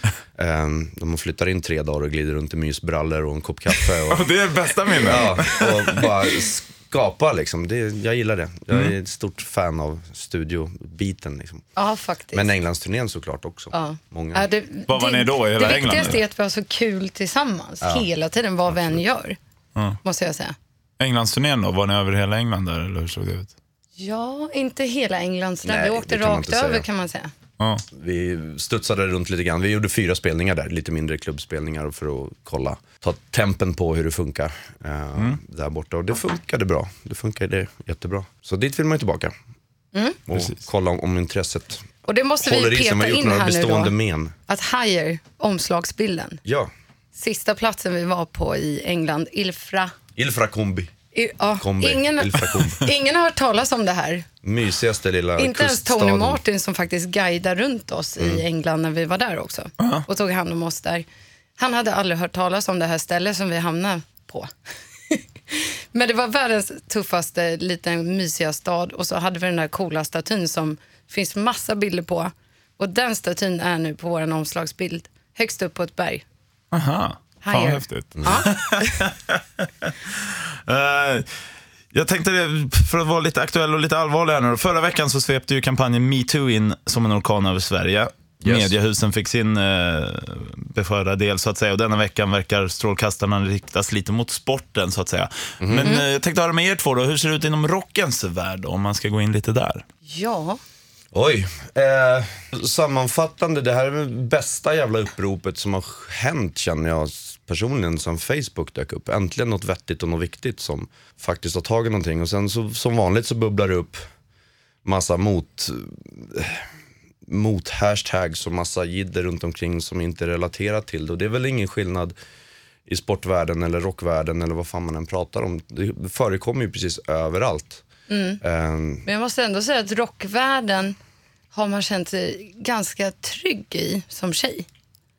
Ehm, De flyttar in tre dagar och glider runt i mysbrallor och en kopp kaffe. Och, Det är bästa minnen. ja, och bara skapa liksom. Det, jag gillar det. Jag Mm. är ett stort fan av studiobiten. Liksom. Ja, faktiskt. Men Englandsturnén såklart också. ja. Många. Ja, det, Var var det- ni då? I Det hela England, viktigaste eller? är att vi har så kul tillsammans hela tiden, vad vi än gör. Måste jag säga. Englandsturnén då, var ni över hela England där eller hur såg det ut? Ja, inte hela England. Så där. Nej, vi åkte det kan man rakt inte säga. över kan man säga. Ja. Vi studsade runt lite grann. Vi gjorde fyra spelningar där, lite mindre klubbspelningar för att kolla, ta tempen på hur det funkar eh, där borta. Och det funkade bra. Det funkade jättebra. Så dit vill man ju tillbaka. Och kolla om, om intresset Och det måste håller Mm. vi i sig. Man peta har gjort in några här nu då. bestående men. Att Higher, omslagsbilden. Ja, Sista platsen vi var på i England, Ilfra. Ilfra Kombi. I, ja, Kombi. ingen, Ilfra Kombi. ingen har hört talas om det här. Mysigaste lilla Inte ens Tony kuststaden. Martin som faktiskt guidade runt oss i England när vi var där också. Och tog hand om oss där. Han hade aldrig hört talas om det här stället som vi hamnade på. Men det var världens tuffaste, liten, mysiga stad. Och så hade vi den där coola statyn som finns massa bilder på. Och den statyn är nu på vår omslagsbild, högst upp på ett berg. Aha, fan vad Higher. häftigt. Ja. Eh, jag tänkte det, för att vara lite aktuell och lite allvarlig här nu då. Förra veckan så svepte ju kampanjen MeToo in som en orkan över Sverige. Yes. Mediehusen fick sin eh, beskärda del så att säga och denna veckan verkar strålkastarna riktas lite mot sporten så att säga. Men eh, jag tänkte höra med er två då, hur ser det ut inom rockens värld om man ska gå in lite där? ja. Oj. Eh, sammanfattande, det här är det bästa jävla uppropet som har hänt känner jag personligen sen Facebook dök upp. Äntligen något vettigt och något viktigt som faktiskt har tagit någonting. Och sen så, som vanligt så bubblar det upp massa mot, eh, mot hashtags och massa jidder runt omkring som inte relaterar till det. Och det är väl ingen skillnad i sportvärlden eller rockvärlden eller vad fan man än pratar om. Det förekommer ju precis överallt. Eh, Men jag måste ändå säga att rockvärlden har man känt sig ganska trygg i som tjej.